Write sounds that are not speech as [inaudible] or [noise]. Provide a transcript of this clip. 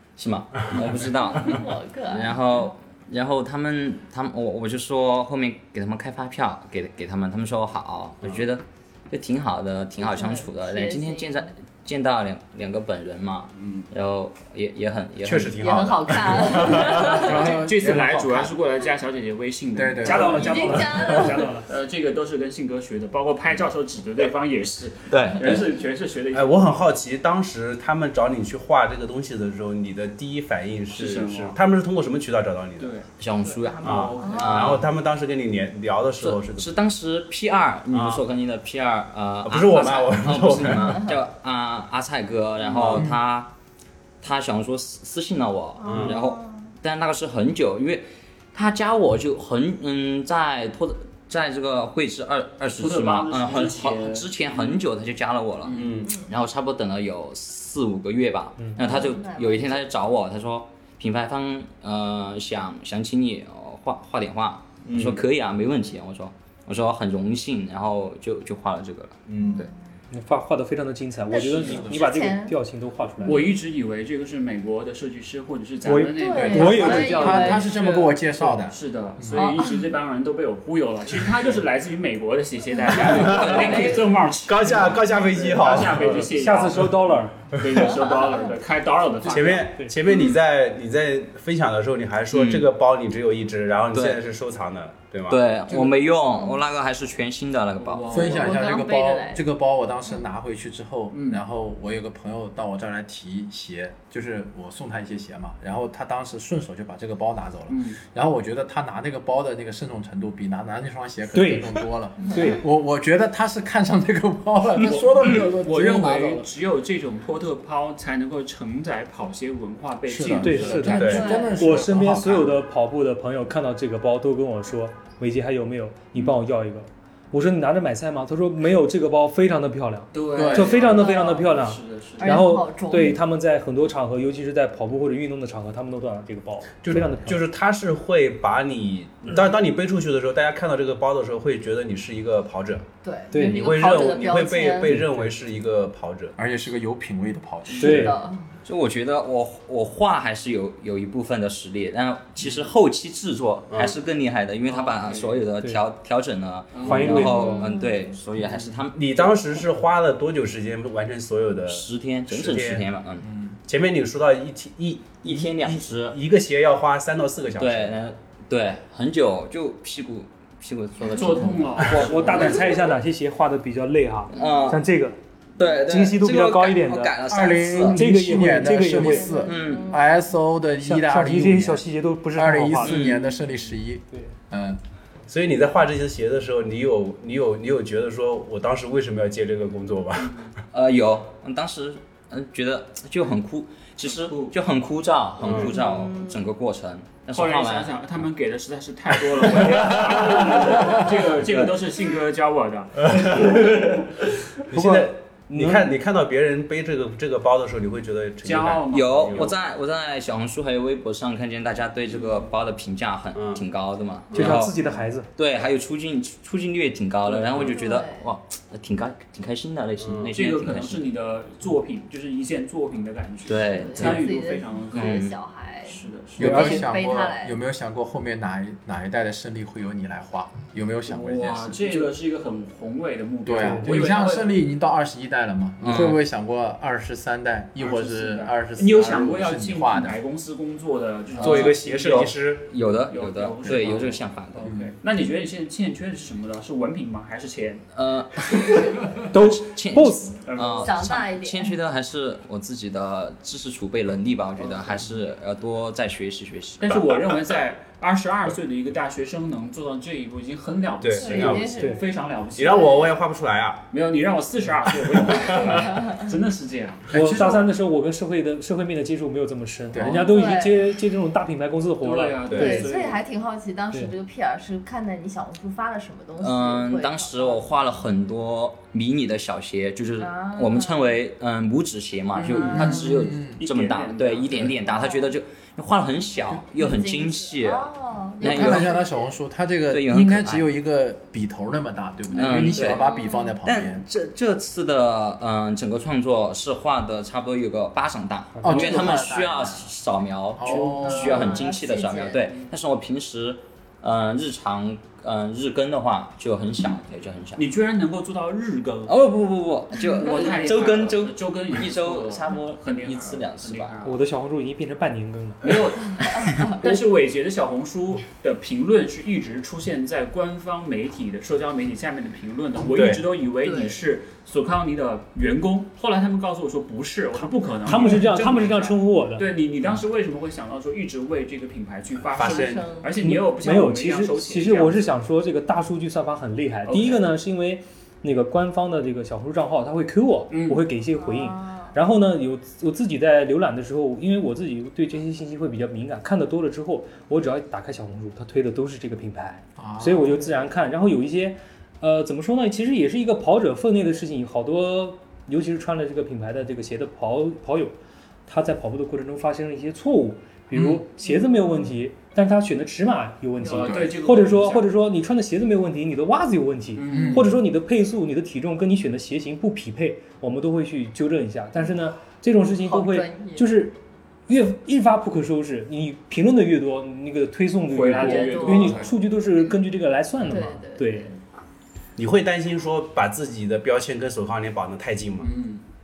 是吗？我不知道。好可啊爱。然后然后他们他们我我就说后面给他们开发票给给他们，他们说好，我觉得就挺好的，挺好相处的。嗯贴心然后今天见在见到两两个本人嘛，嗯，然后也也很也很确实挺也啊好的。很好看，这这次来主要是过来加小姐姐微信的，对对加到了，加已到经了，加了。加到了。呃，这个都是跟信哥学的，包括拍照时候指着对方也是，对全是全是学的一哎，些。我很好奇，当时他们找你去画这个东西的时候，你的第一反应是是什么他们是通过什么渠道找到你的？对小红书呀。啊啊，然后他们当时跟你连聊的时候是是怎么？是当时 P 二，你们所跟进的 P 二，呃，啊不是我们阿我嗯阿菜哦不是你们，叫啊阿菜哥，然后他他想说私私信了我，嗯然后但那个是很久，因为他加我就很嗯，在拖着在这个会是二二十拖着是吗？帮嗯，很之前很之前很久他就加了我了，嗯，然后差不多等了有四五个月吧，然后他嗯就有一天他就找我，他说品牌方呃想想请你呃画画点画，嗯我说可以啊，没问题，我说我说很荣幸，然后就就画了这个了，嗯，对，你画画的非常的精彩，我觉得你你把这个调性都画出来了。我一直以为这个是美国的设计师或者是咱们那对个，我也以是为这样他他是这么给我介绍的，是的，嗯所以一直这帮人都被我忽悠了。其实他就是来自于美国的鞋鞋大家 [laughs] ，Thank you so much。刚下刚下飞机好，刚下飞机，谢谢。下次收 dollar，对对，收包了，对，开刀了的发票前面对前面你在你在分享的时候，你还说嗯这个包你只有一只，然后你对现在是收藏的，对吗？，对我没用，我那个还是全新的那个包，哇分享一下这个包，这个包我当当时拿回去之后，嗯然后我有个朋友到我这儿来提鞋，就是我送他一些鞋嘛，然后他当时顺手就把这个包拿走了。嗯然后我觉得他拿那个包的那个慎重程度，比拿拿那双鞋可能对慎重多了。对，我我觉得他是看上这个包了，嗯他说都没有说，我直接认拿走为了只有这种托特包才能够承载跑鞋文化被是进的，入对的是的真的对真的是我身边很好看所有的跑步的朋友看到这个包都跟我说：“伟杰还有没有？你帮我要一个。”我说：“你拿着买菜吗？”他说：“没有，这个包非常的漂亮。对，就非常的非常的漂亮是的，是”的。而且然好后重对他们在很多场合，尤其是在跑步或者运动的场合，他们都拿这个包，就非常的漂就亮。是它是会把你，当当你背出去的时候，大家看到这个包的时候，会觉得你是一个跑者，对对有你一会个跑者的认，你标会被签被认为是一个跑者。而且是个有品位的跑者。对是的，就我觉得我我画还是有有一部分的实力，但其实后期制作还是更厉害的，因为他把所有的对调调整了，还原度然后嗯对，所以还是他们你当时是花了多久时间完成所有的？十天整嗯十整天十天吧，嗯，前面你说到一天一一天两只，一个鞋要花三到四个小时，对，呃对，很久就屁股屁股坐的做痛了，哎我我大胆猜一下，哪些鞋画的比较累哈？啊嗯，像这个，对，对精细度比较这个我高改一点的我改了二三零次，这个零七也会年这的个也胜利会四嗯， ，ISO 的一像的像二这零一些小细节都不是二很零一好画四的。嗯年的胜利十一，对，嗯，所以你在画这些鞋的时候，你有你有你有觉得说我当时为什么要接这个工作吗？呃，有，嗯，当时嗯觉得就很枯，其实就很枯燥，很枯燥、整个过程。但是 [laughs] 后画来完想想，他们给的实在是太多了，我觉得 [laughs] 这个这个都是信哥教我的。呃你现在你看你看到别人背这个这个包的时候，你会觉得成就骄感傲吗？有有我在我在小红书还有微博上看见大家对这个包的评价很、嗯挺高的嘛，就然像后自己的孩子，对，还有出镜出镜率也挺高的，然后我就觉得对哇，挺开挺开心的，那些那些这个可挺开能是心的。你的作品，就是一件作品的感觉。，对，参与度自己的非常自己的小孩，是的，是有的。没有想背过他来有没有想过后面哪一哪一代的胜利会由你来画？有没有想过这件哇事，？这个是一个很宏伟的目标。对啊，我以你为他像会胜利已经到二十一代了嘛，你嗯会不会想过二十三代，亦或是二十四？你有想过要是你进画的？哎百公司工作的这种做一个鞋设计师，有的有的有，是对吗有这个想法的。 ？OK，那你觉得你现在欠缺的是什么呢？是文凭吗？还是钱？呃呃，都欠 boss 啊，长大一点欠缺的还是我自己的知识储备能力吧，我觉得还是要多再学习学习。但是我认为，在二十二岁的一个大学生能做到这一步，已经很了不对起很了了已，经不是对非常了不起。你让我我也画不出来啊。没有，你让我四十二岁，我也不会 [laughs] 真的是这样。哎我其实大三的时候，我跟社会的社会面的接触没有这么深，对人家都已经接接这种大品牌公司的活对了。啊，对所以还挺好奇，当时对这个 PR 是看在你小红书发了什么东西？嗯，会当时我画了很多迷你的小鞋，就是啊我们称为嗯拇指鞋嘛，就它只有这么大，嗯对，一点点大，他觉得就画的很小又很精细，哦，那我有看了一下他小红书，他这个对有很应该可爱只有一个笔头那么大，对不对？嗯因为你喜欢把笔放在旁边但。这这次的嗯、整个创作是画的差不多有个巴掌大，哦因为他们这个画得需大要扫描，哦需要很精细的扫描细。节对，但是我平时嗯、呃日常嗯、呃日更的话就很小，对，就很小。你居然能够做到日更，哦不不不， [laughs] 就我太厉害了周更周嗯周更一周差不多啊很厉害了一次两次吧。很厉害了我的小红书已经变成半年更了。没有，但是伟杰的小红书的评论是一直出现在官方媒体的社交媒体下面的评论的。我对一直都以为你是索康尼的员工，后来他们告诉我说不是，我说不可能，他们是这样，嗯真的他们是这样不称呼我的。对你，你当时为什么会想到说一直为这个品牌去发发声？声而且你又不像没我有，们一其样实收钱其实我是这样想说，这个大数据算法很厉害。 OK 第一个呢，是因为那个官方的这个小红书账号，它会 Q 我嗯，我会给一些回应。啊然后呢，有我自己在浏览的时候，因为我自己对这些信息会比较敏感，看的多了之后，我只要打开小红书，它推的都是这个品牌，啊所以我就自然看。然后有一些，呃，怎么说呢？其实也是一个跑者分内的事情，好多尤其是穿了这个品牌的这个鞋的跑跑友，他在跑步的过程中发生了一些错误，比如鞋子没有问题，但是他选的尺码有问题，呃对这个或者说或者者说你穿的鞋子没有问题，你的袜子有问题，嗯或者说你的配速、你的体重跟你选的鞋型不匹配，我们都会去纠正一下。但是呢，这种事情都好会专业，就是越一发不可收拾，你评论的越多，那个推送就回越来多，的的越越多多因为你数据都是根据这个来算的嘛。嗯对你会担心说把自己的标签跟手铐链绑得太近吗？嗯，